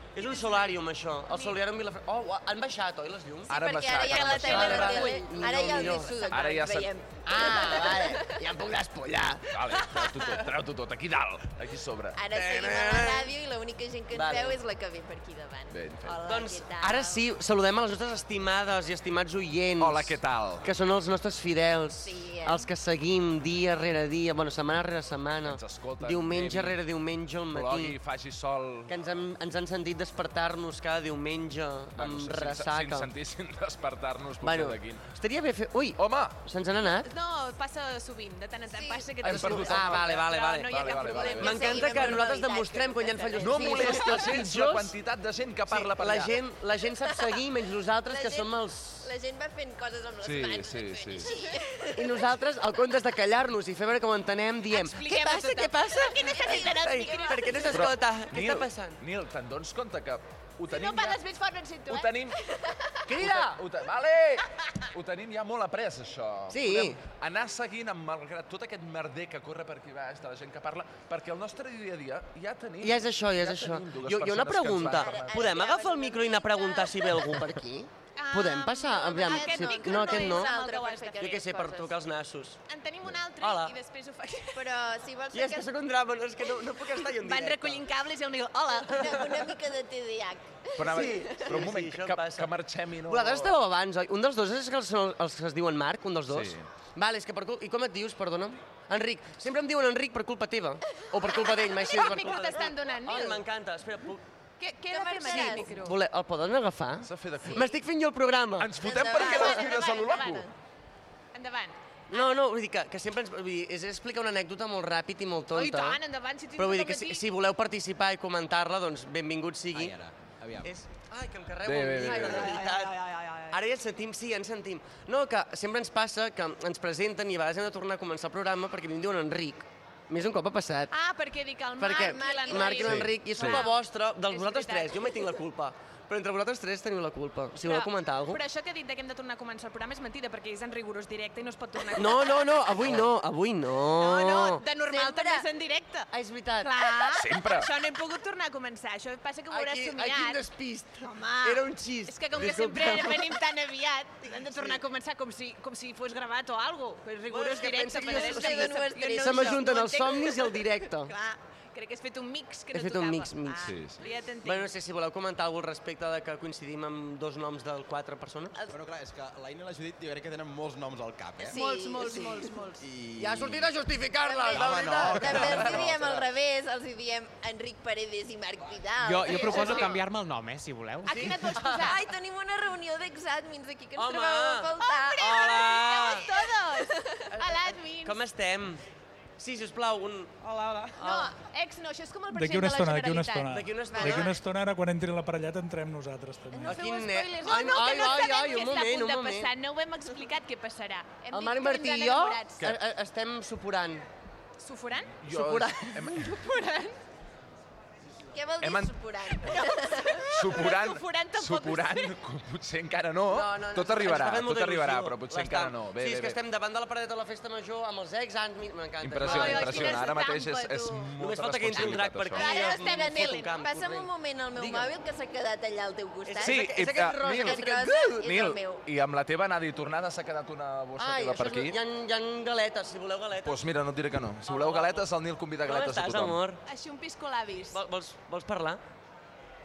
És un solàrium, això. El solàrium Vilafranca... Oh, ua, han baixat, oi, les llums? Ara perquè ara baixat, ja ara la baixat. tele, Ara, la tele, ara, ara ja el millor, dissuda, Ara ja ens s'ha- veiem. Ah, vale. Ja em puc despullar. Vale, treu-t'ho tot, treu-t'ho tot. Aquí dalt, aquí sobre. Ara seguim a la ràdio i l'única gent que ens Vale. veu és la que ve per aquí davant. Ben fet. Hola, Doncs què tal? ara sí, saludem a les nostres estimades i estimats oients. Hola, què tal? Que són els nostres fidels, Sí, eh? els que seguim dia rere dia, bueno, setmana rere setmana, Ens escolten, diumenge nevi, rere diumenge al matí, doncs Plogui, faci sol... que ens han, ens han sentit despertar-nos cada diumenge amb sense- ressaca. Sense sentir, sin despertar-nos, potser bueno, d'aquí. estaria bé fer... Ui, Home! se'ns n'han anat? No, passa sovint, de tant en tant Sí. passa que... Hem te'n perdut surts. el Ah, vale, vale, Però vale. No hi ha Vale, cap vale, vale, problema. vale. M'encanta que nosaltres normalitat, demostrem que quan hi ha no fallos. passa No Sí, molesta gens la pitjors. quantitat de gent que parla per la allà. gent, la gent sap seguir, menys nosaltres, La que gent- som els... La gent va fent coses amb les Sí, mans. sí, fent sí. així. I nosaltres, al comptes de callar-nos i fer veure que ho entenem, diem... Què Expliquem-ho passa, tot. què passa? Què necessites? Ai, Expliquem-ho. Per què no Però, s'escolta? Què Nil, està passant? Nil, te'n dones compte que ho Si tenim no parles ja... més fort, no et sento, Ho eh? tenim... Crida! Ho te... Vale! Ho tenim ja molt après, això. Sí. Podem anar seguint, amb, malgrat tot aquest merder que corre per aquí baix, de la gent que parla, perquè el nostre dia a dia ja tenim... Ja és això, ja és això. tenim dues Jo, jo una persones que ens van pregunta. parlar. Podem agafar el micro i anar a preguntar si ve algú per aquí? Podem passar? Aviam, Um, Aquest si... micro no, aquest no. és altre per fer Jo què sé, per coses. tocar els nassos. Ah, En tenim un altre Hola. i després ho faig. Però si vols I fer és que aquest- sóc un drama, no, és que no, no puc estar jo en directe. Van recollint cables i un diu, hola. una, una mica de TDAH. Però, anava... Sí, sí, però un moment, sí, això em que, passa. que marxem i no... Vosaltres estàveu abans, oi? Un dels dos és que els, són els que es diuen Marc, un dels dos? Sí. Vale, és que per cul... I com et dius, perdona'm? Enric. Sempre em diuen Enric per culpa teva. O per culpa d'ell, mai sé Mira per quin micro culpa t'estan donant, Ai, Nil. m'encanta. Espera, puc... Què, què he de fer amb marxaràs? aquest micro? Voler... El poden agafar? S'ha fet de cul. M'estic fent jo el programa. Ens fotem perquè les tires a lo loco. Endavant. No, no, vull dir que, que sempre ens... Vull dir, és explicar una anècdota molt ràpid i molt Oh, tonta. I tant, endavant. Si Però vull dir que si, si voleu participar i comentar-la, doncs benvingut sigui. Ai, ara, aviam. És... Ai, que em carrego Bé, el bé, bé, micro, bé, de bé. veritat. Ara ja ens sentim, sí, ja ens sentim. No, que sempre ens passa que ens presenten i a vegades hem de tornar a començar el programa perquè em diuen Enric. Més un cop ha passat. Ah, perquè dic el Marc, perquè i l'Enric. Marc i l'Enric, i és culpa vostra, dels És vosaltres veritat. tres, jo mai tinc la culpa. Però entre vosaltres tres teniu la culpa. Si voleu Però- comentar alguna Però això que ha dit de que hem de tornar a començar el programa és mentida, perquè és en rigorós directe i no es pot tornar a No, no, no, avui no, avui no. No, no, de normal Sempre. també és en directe. Ah, és veritat. Clar, Sempre. això no hem pogut tornar a començar, això passa que ho hauràs Aquí, somiat. aquí em despist. Home, Era un xist. És que com Disculpeu. que sempre venim tan aviat, hem de tornar a començar com si, com si fos gravat o alguna cosa. És rigorós és que directe. pensa que però jo és sóc- que o sigui, jo no- jo no Se ho m'ajunten sé, els ho entenc. somnis i el directe. Clar, crec que has fet un mix que He no fet un tocava. mix, mix. Ah, Sí, sí. Ja t'entenc. Bueno, no sé si voleu comentar alguna cosa respecte de que coincidim amb dos noms del quatre persones. Bueno, clar, és que l'Aina i la Judit jo crec que tenen molts noms al cap, eh? Sí, Molts, molts, molts, molts. I... a justificar-les, Home, no, que També els hi no, diem no. al revés, els hi diem Enric Paredes i Marc Vidal. Jo, jo sí, proposo sí. canviar-me el nom, eh, si voleu. A quina et vols posar? Ai, tenim una reunió d'exàmins aquí que ens Home! trobem a faltar. Hombre, Hola! ara sí, todos! A l'admin. Com estem? Sí, sisplau, un... Hola, hola. No, ex no, això és com el D'aquí president una de estona, la d'aquí una Generalitat. estona. D'aquí una D'aquí una estona... estona, ara quan entri l'aparellat, entrem nosalles també. No No feu feu ne- spoilers. Ai, No, no, que no ai, sabem ai, què un està a moment, un punt de moment. passar. No ho hem explicat què passarà. Hem El dit Marc que Martí ens han i jo enamorats. Eh, a- a- estem suporant. Suforant? Jo, Supura- hem, Què vol dir Hem en- suporant? suporant, Però suporant tampoc suporant, potser encara no, No, no, no, tot ens arribarà, fa molta tot arribarà, il·lusió però potser l'estar. Ah, encara no. Bé, sí, és bé, que bé. estem davant de la paret de la festa major amb els ex, anys, m'encanta. Impressionant, Ai, ai, impressionant. quina Ara mateix és, estampa, és tu. molta Només falta que entri un drac per aquí. Però ara responsabilitat, em estem en foto Ellen. camp, eh? Passa'm corrent. un moment al meu Digue'm. mòbil que s'ha quedat allà al teu costat. És Sí, aquest- és i- aquest ah, rosa Nil, que aquest fica- rosa és això. el Nil, meu. i amb la teva anada i tornada s'ha quedat una bossa Ai, teva això per és... aquí. Hi ha, hi ha galetes, si voleu galetes. Doncs pues mira, no et diré que no. Si voleu galetes, el Nil convida Com galetes a estàs, tothom. amor? Així un piscolabis. Vol- Vols, vols parlar?